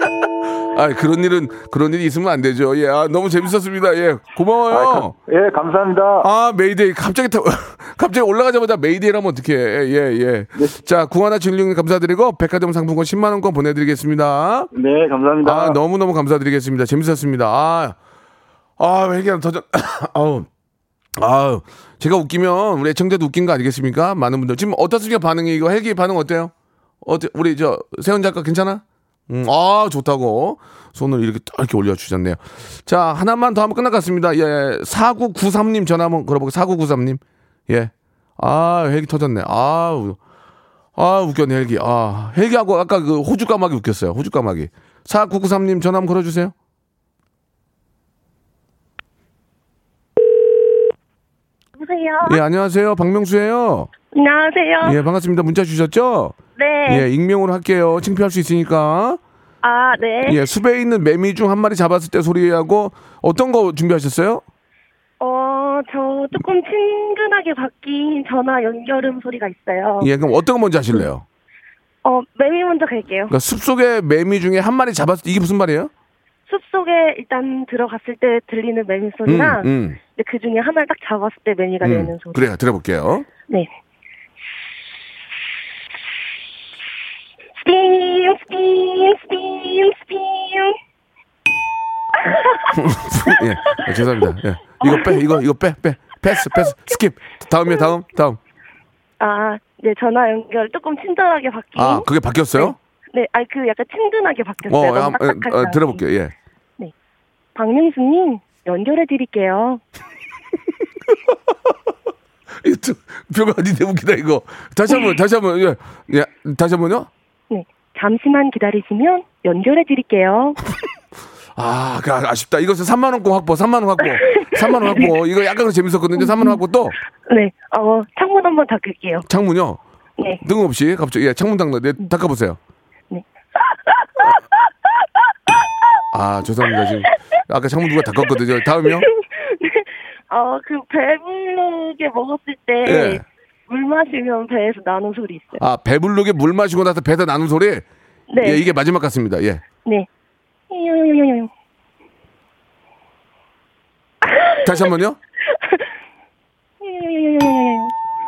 아, 그런 일은 그런 일이 있으면 안 되죠. 예, 아, 너무 재밌었습니다. 예, 고마워요. 예, 감사합니다. 아, 메이데이 갑자기 타, 갑자기 올라가자마자 메이데이를 하면 어떡해. 예, 예. 예. 자, 구하나 진룡님 감사드리고 백화점 상품권 10만 원권 보내 드리겠습니다. 네 감사합니다 아, 너무너무 감사드리겠습니다. 재밌었습니다. 아. 아, 왜 이렇게 더전 아우. 아우. 제가 웃기면 우리 애청자도 웃긴 거 아니겠습니까? 많은 분들 지금 어떻습니까? 반응이 이거 헬기 반응 어때요? 어때 우리 저 세훈 작가 괜찮아? 음, 아 좋다고 손을 이렇게 딱 이렇게 올려주셨네요. 자 하나만 더 하면 끝날 것 같습니다. 예, 4993님 전화 한번 걸어보고 4993님 예, 아 헬기 터졌네. 아우 아 웃겼네 헬기. 아 헬기하고 아까 그 호주 까마귀 웃겼어요. 호주 까마귀. 4993님 전화 한번 걸어주세요. 여보세요. 예 안녕하세요 박명수예요. 안녕하세요. 예 반갑습니다. 문자 주셨죠? 네. 예 익명으로 할게요. 창피할 수 있으니까. 아, 네. 예 숲에 있는 매미 중 한 마리 잡았을 때 소리하고 어떤 거 준비하셨어요? 예. 어, 저 조금 친근하게 바뀐 전화 연결음 소리가 있어요. 예, 그럼 어떤 거 먼저 하실래요? 어, 매미 먼저 갈게요. 그러니까 숲속의 매미 중에 한 마리 잡았을 때 이게 무슨 말이에요? 숲속에 일단 들어갔을 때 들리는 매미 소리랑 음, 근데 그 중에 하나를 딱 잡았을 때 매미가 음. 내는 소리. 그래요, 들어볼게요. 네. 스피인, 스피인, 스피인, 스피인. 네. 예, 아, 죄송합니다. 예. 이거 빼, 이거 이거 빼, 빼, 패스, 패스, 스킵. 다음이요, 다음, 다음. 아, 네, 전화 연결 조금 친절하게 바뀐. 아, 그게 바뀌었어요? 네, 아니 그 약간 친근하게 어, 바뀌었어요. 너무 한- 어, 딱딱하지 어, 들어볼게요. 예. 박명수님 연결해 드릴게요. 이거 별거 아닌데 웃기다 이거. 다시 한번, 다시 한번, 예, 예, 다시 한번요. 네, 잠시만 기다리시면 연결해 드릴게요. 아, 그 아- 아쉽다. 이것은 3만 원권 확보, 3만 원 확보, 3만 원 확보. 이거 약간 재밌었거든요. 3만 원 확보 또 네, 어 창문 한번 닫을게요. 창문요. 네, 뜬금없이 갑자기 예, 창문 닦는 네, 닦아보세요. 아 죄송합니다 지금 아까 창문 누가 닦았거든요. 다음이요. 네, 어그 배부르게 먹었을 때 물 예. 마시면 배에서 나는 소리 있어요. 아 배불르게 물 마시고 나서 배에다 나는 소리. 네, 예 이게 마지막 같습니다. 예 네. 요요요요요. 다시 한번요. 예, 요요요요요.